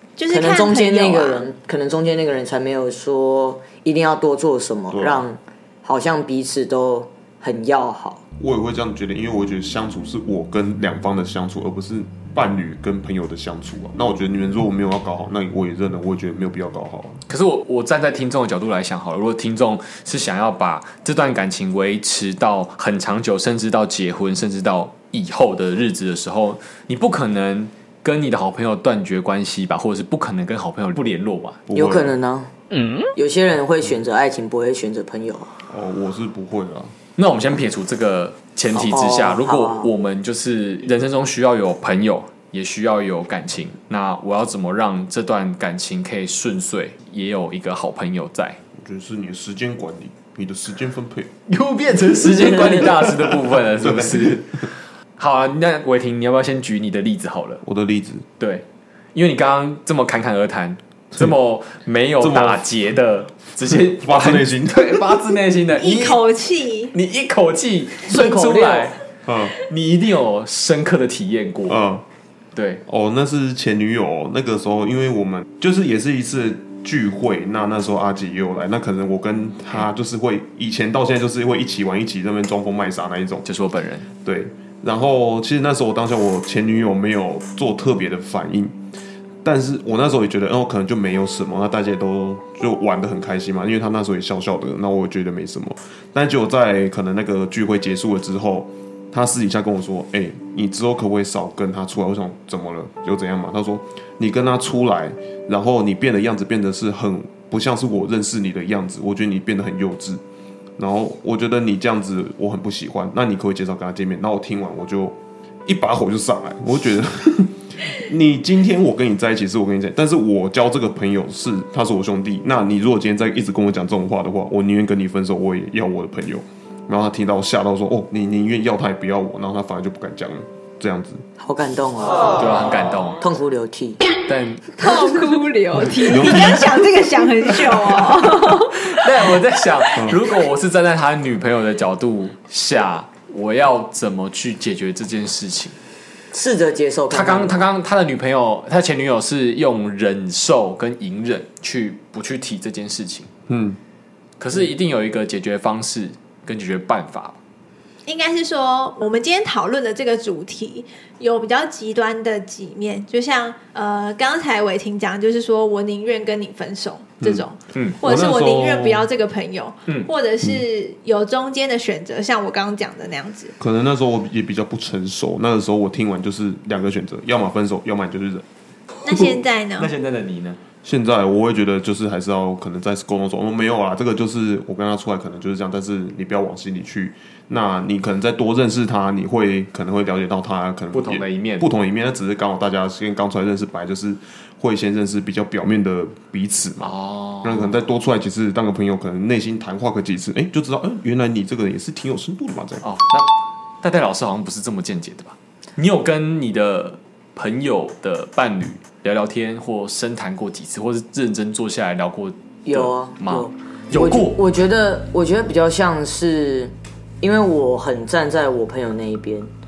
就是可看能中间朋那友啊个人，可能中间那个人才没有说一定要多做什么，对啊让好像彼此都很要好。我也会这样觉得，因为我觉得相处是我跟两方的相处，而不是伴侣跟朋友的相处啊。那我觉得你们如果没有要搞好，那我也认了，我也觉得没有必要搞好啊。可是我我站在听众的角度来想好了，如果听众是想要把这段感情维持到很长久，甚至到结婚，甚至到以后的日子的时候，你不可能跟你的好朋友断绝关系吧，或者是不可能跟好朋友不联络吧？不会啊有可能呢、嗯，有些人会选择爱情，不会选择朋友啊。哦，我是不会啊。那我们先撇除这个前提之下，哦如好果啊我们就是人生中需要有朋友，也需要有感情，那我要怎么让这段感情可以顺遂，也有一个好朋友在？ 我觉得是你的时间管理，你的时间分配。又变成时间管理大师的部分了，是不 是？好啊，那伟霆，你要不要先举你的例子好了？我的例子，对，因为你刚刚这么侃侃而谈，这么没有这么打结的，直接 发自内心 对，发自内 心的，一口气你你一口气顺出一口来料，嗯你一定有深刻的体验过。嗯，对，哦，那是前女友。那个时候，因为我们就是也是一次聚会，那那时候阿姐也有来，那可能我跟她就是会以前到现在就是会一起玩，一起在那边装疯卖傻那一种。就是我本人，对，然后其实那时候我当下我前女友没有做特别的反应，但是我那时候也觉得，哦，可能就没有什么，那大家都就玩的很开心嘛，因为她那时候也笑笑的，那我也觉得没什么。但结果在可能那个聚会结束了之后，她私底下跟我说，哎、你之后可不可以少跟她出来？我想怎么了？又怎样嘛？她说你跟她出来，然后你变的样子变得是很不像是我认识你的样子，我觉得你变得很幼稚。然后我觉得你这样子我很不喜欢，那你可不可以介绍跟他见面？然后我听完我就一把火就上来，我就觉得 你今天我跟你在一起是我跟你在一起，但是我交这个朋友是他是我兄弟，那你如果今天再一直跟我讲这种话的话，我宁愿跟你分手，我也要我的朋友。然后他听到吓到说：“哦，你宁愿要他也不要我。”然后他反而就不敢讲了，这样子。好感动哦，对啊，很感动。痛哭流涕。但痛哭流涕。你刚想这个想很久哦，但我在想，如果我是站在他女朋友的角度下，我要怎么去解决这件事情？试着接受他看看刚他刚他的女朋友，他前女友是用忍受跟隐忍去不去提这件事情，嗯，可是一定有一个解决方式跟解决办法。应该是说我们今天讨论的这个主题有比较极端的几面，就像呃刚才伟霆讲，就是说我宁愿跟你分手这种，嗯，或者是我那我时候宁愿不要这个朋友，嗯或者是有中间的选择，像我刚刚讲的那样子。可能那时候我也比较不成熟，那个时候我听完就是两个选择，要么分手，要么你就是忍。那现在呢那？现在的你呢？现在我会觉得就是还是要可能再沟通说，哦，没有啊，这个就是我跟他出来可能就是这样，但是你不要往心里去。那你可能再多认识他，你会可能会了解到他可能不同的也一面不同的一面。那只是刚好大家先刚出来认识，本来就是会先认识比较表面的彼此嘛。哦，那可能再多出来几次，当个朋友，可能内心谈话个几次，哎、就知道，嗯、原来你这个人也是挺有深度的嘛，这样。哦，那戴戴老师好像不是这么见解的吧？你有跟你的朋友的伴侣聊聊天，或深谈过几次，或是认真坐下来聊过的有啊吗？我有觉过，我觉得，我觉得比较像是，因为我很站在我朋友那一边，